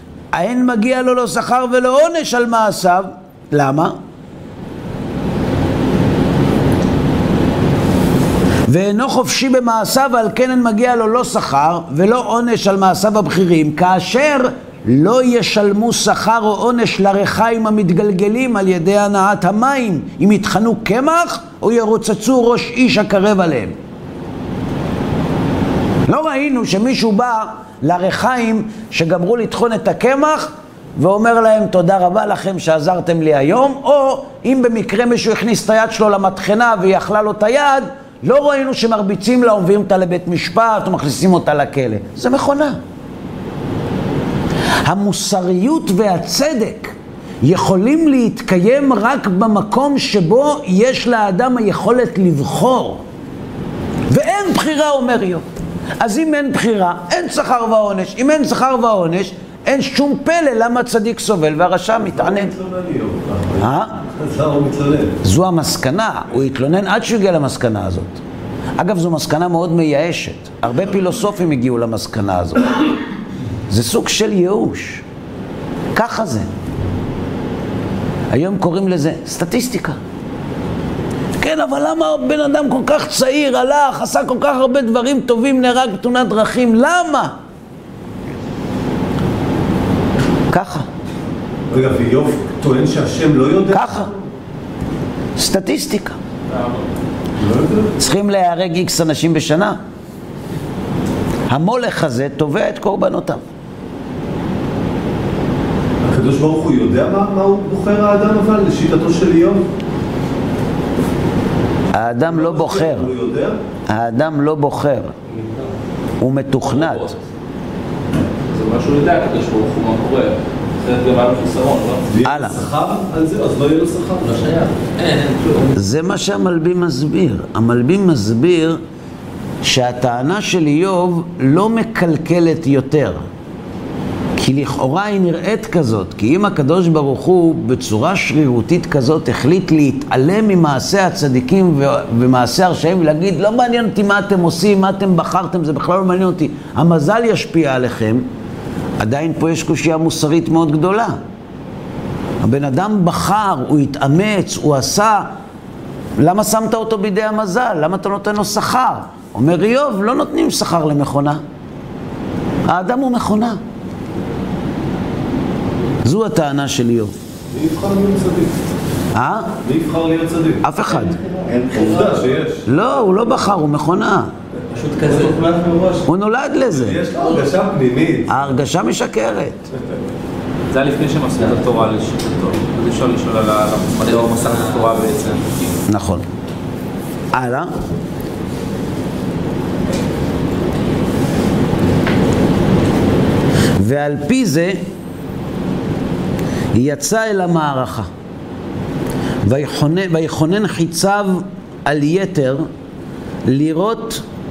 האין מגיע לו לא שכר ולא עונש על מעשיו. למה? ואינו חופשי במעשיו, ועל כן אין מגיע לו לא שכר ולא עונש על מעשיו הבכירים, כאשר לא ישלמו שכר או עונש לרחיים המתגלגלים על ידי הנעת המים, אם יטחנו קמח או ירוצצו ראש איש הקרב עליהם. לא ראינו שמישהו בא לרחיים שגמרו לטחון את הקמח ואומר להם תודה רבה לכם שעזרתם לי היום, או אם במקרה מישהו הכניס את היד שלו למטחנה והיא אכלה לו את היד, לא ראינו שמרביצים לה ומביאים אותה לבית משפט ומכניסים אותה לכלא. זה מכונה. המוסריות והצדק יכולים להתקיים רק במקום שבו יש לאדם היכולת לבחור. ואין בחירה, אומר איוב. אז אם אין בחירה, אין שכר ועונש. אם אין שכר ועונש, אין שום פלא למה הצדיק סובל והרשע מתענן. אה? זו המסקנה, הוא התלונן עד שהוא הגיע למסקנה הזאת. אגב, זו מסקנה מאוד מייאשת. הרבה פילוסופים הגיעו למסקנה הזאת. זה סוג של ייאוש. ככה זה. היום קוראים לזה סטטיסטיקה. כן, אבל למה בן אדם כל כך צעיר, הלך, עשה כל כך הרבה דברים טובים, נהרג בתאונת דרכים? למה? ככה, רגע, ואיוב טוען שהשם לא יודע? ככה. סטטיסטיקה. לא יודע. צריכים להיהרג איקס אנשים בשנה. המולך הזה תובע את קורבנותיו. הקדוש ברוך הוא יודע מה, מה הוא בוחר האדם אבל, לשיטתו של איוב? האדם לא בוחר, הוא יודע? האדם לא בוחר, הוא מתוכנת. זה מה שהוא יודע, הקדוש ברוך הוא מה קורה. לא? הלאה. לא. לא. זה מה שהמלבים מסביר. המלבים מסביר שהטענה של איוב לא מקלקלת יותר. כי לכאורה היא נראית כזאת, כי אם הקדוש ברוך הוא בצורה שרירותית כזאת החליט להתעלם ממעשה הצדיקים ו- ומעשה הרשעים ולהגיד לא מעניין אותי מה אתם עושים, מה אתם בחרתם, זה בכלל לא מעניין אותי, המזל ישפיע עליכם, עדיין פה יש קושייה מוסרית מאוד גדולה. הבן אדם בחר, הוא התאמץ, הוא עשה, למה שמת אותו בידי המזל? למה אתה נותן לו שכר? אומר איוב, לא נותנים שכר למכונה. האדם הוא מכונה. זו הטענה של איוב. מי יבחר להיות צדיק? אה? מי יבחר להיות צדיק? אף אחד. עובדה שיש. לא, הוא לא בחר, הוא מכונה. פשוט כזה. הוא נולד לזה. יש לו הרגשה פנימית. ההרגשה משקרת. זה היה לפני שהם עשו את התורה לשיטתו. אז אפשר לשאול על ה- מדוע הוא מסר את התורה בעצם. נכון. הלאה. ועל פי זה יצא אל המערכה ויכונן, ויכונן חיציו על יתר לראות